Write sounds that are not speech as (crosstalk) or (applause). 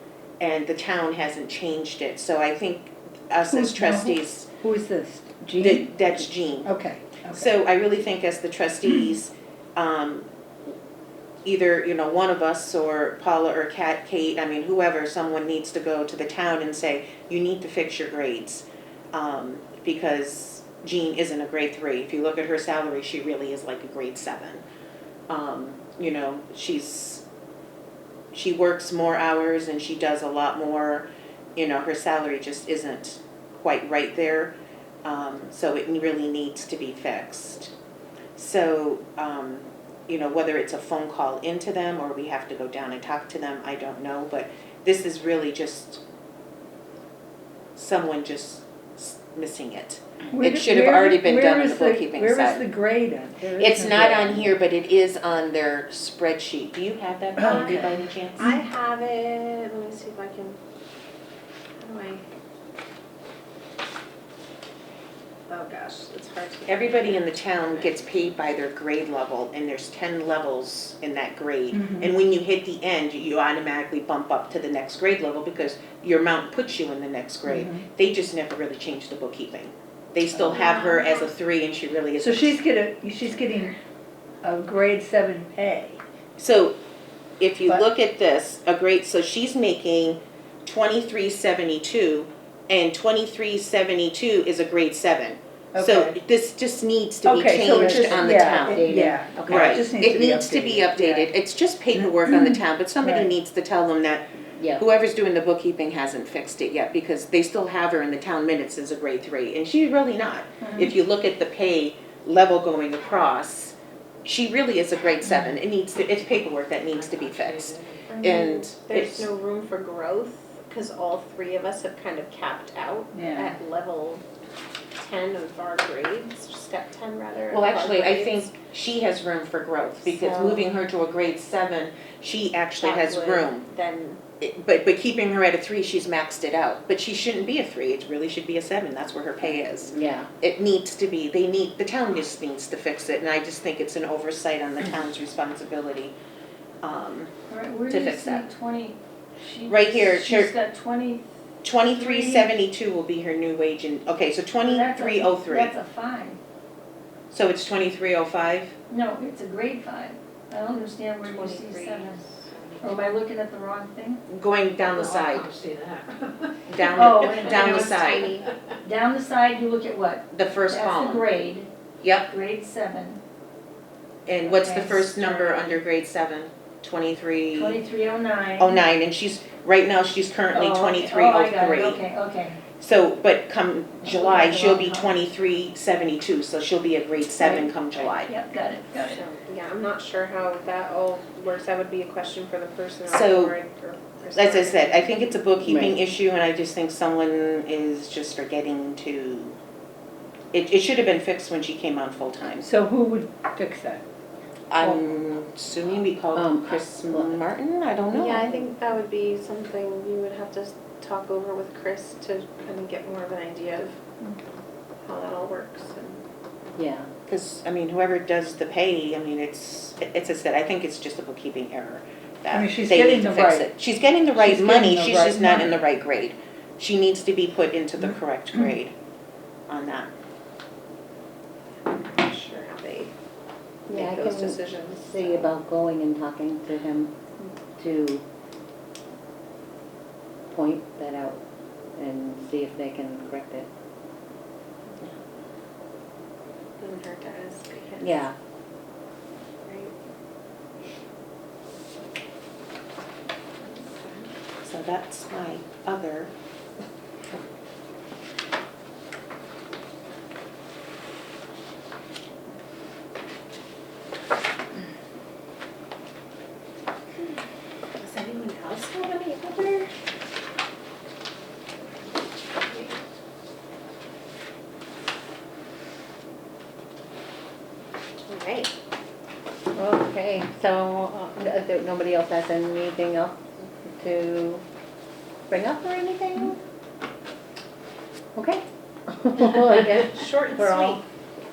And the town hasn't changed it, so I think us Who's- as who- trustees, Who is this? Jean? that, that's Jean. Okay, okay. So I really think as the trustees, um, either, you know, one of us or Paula or Kat, Kate, I mean, whoever, someone needs to go to the town and say, you need to fix your grades. Um, because Jean isn't a grade three. If you look at her salary, she really is like a grade seven. Um, you know, she's, she works more hours and she does a lot more. You know, her salary just isn't quite right there. Um, so it really needs to be fixed. So, um, you know, whether it's a phone call into them or we have to go down and talk to them, I don't know, but this is really just someone just s- missing it. Where- should have where- already been where done on is the bookkeeping Where is side. the grade on? There is It's no not grade. on here, but it is on their spreadsheet. Do you have that copy by any chance? I have it, let me see if I can, how do I? Oh gosh, it's hard to. Everybody in the town gets paid by their grade level, and there's ten levels in that grade. Mhm. And when you hit the end, you automatically bump up to the next grade level because your amount puts you in the next grade. Mm-hmm. They just never really changed the bookkeeping. They still have her as a three, and she really is. So she's getting, she's getting a grade seven pay. So, if you But- look at this, a great, so she's making twenty-three seventy-two, and twenty-three seventy-two is a grade seven. So Okay. this just needs to be Okay, so it's changed just- on the yeah, town. it- Yeah, okay. Right, just it needs to be updated, it's just paperwork on the town, but somebody Right. needs to tell them that Yeah, whoever's doing the bookkeeping hasn't fixed it yet, because they still have her in the town minutes as a grade three, and she's really not. Mm-hmm. If you look at the pay level going across, she really is a grade seven, it needs to, it's paperwork that needs to be fixed. I mean, and it's- Mm-hmm. There's no room for growth, cause all three of us have kind of capped out Yeah. at level ten of our grades, step ten rather. Well, of our actually, I grades. think she has room for growth, because So- moving her to a grade seven, she actually That has would room. Then, It- But, but keeping her at a three, she's maxed it out, but she shouldn't be a three, it really should be a seven, that's where her pay is. yeah. it needs to be, they need, the town just needs to fix it, and I just think it's an oversight on the Mm. town's responsibility. Um, Right, where to do you fix see that. twenty? she- Right here, sure. She's got twenty. twenty-three seventy-two will be her new wage and, okay, so that's a- twenty-three oh three, That's a fine. so it's twenty-three oh five? No, it's a grade five. I don't understand where you see twenty-three. seven. Or am I looking at the wrong thing? Going down the side, see that. down, Oh, the- and down It the was side, tiny. Down the side, you look at what? the first That's the column. grade, Yep, grade seven, and what's the Okay. first number under grade seven? Twenty-three twenty-three oh nine. oh nine, and she's, right now, she's currently twenty-three Oh, oh I got it, three. okay, okay. So, but come July, Okay, she'll be well, huh. twenty-three seventy-two, so she'll be a grade seven come July. Yep, got it, got it. So, yeah, I'm not sure how that all works, that would be a question for the person. So, As I said, I think it's a bookkeeping issue, and I just think someone is just forgetting to, it, it should have been fixed when she came on full-time. So who would fix that? I'm assuming we called Um, Chris well- Martin, I don't know. Yeah, I think that would be something you would have to talk over with Chris to kind of get more of an idea of how that all works and. Yeah, Because, I mean, whoever does the pay, I mean, it's, it's, as I said, I think it's just a bookkeeping error. that I mean, she's they getting need to the fix right- it. She's getting the right she's money, getting the she's right just not in money. Mm-hmm. the right grade. She needs to be put into the correct grade on that. I'm not sure how they yeah, make I those can decisions. see about going and talking to him to point that out and see if they can correct it. Doesn't hurt to ask, I guess. Yeah, Right. So that's my other. Does anyone else have any other? All right, okay, so, uh, n- uh, nobody else has anything else to bring up or anything? (laughs) Okay. Well, I guess short and We're all sweet.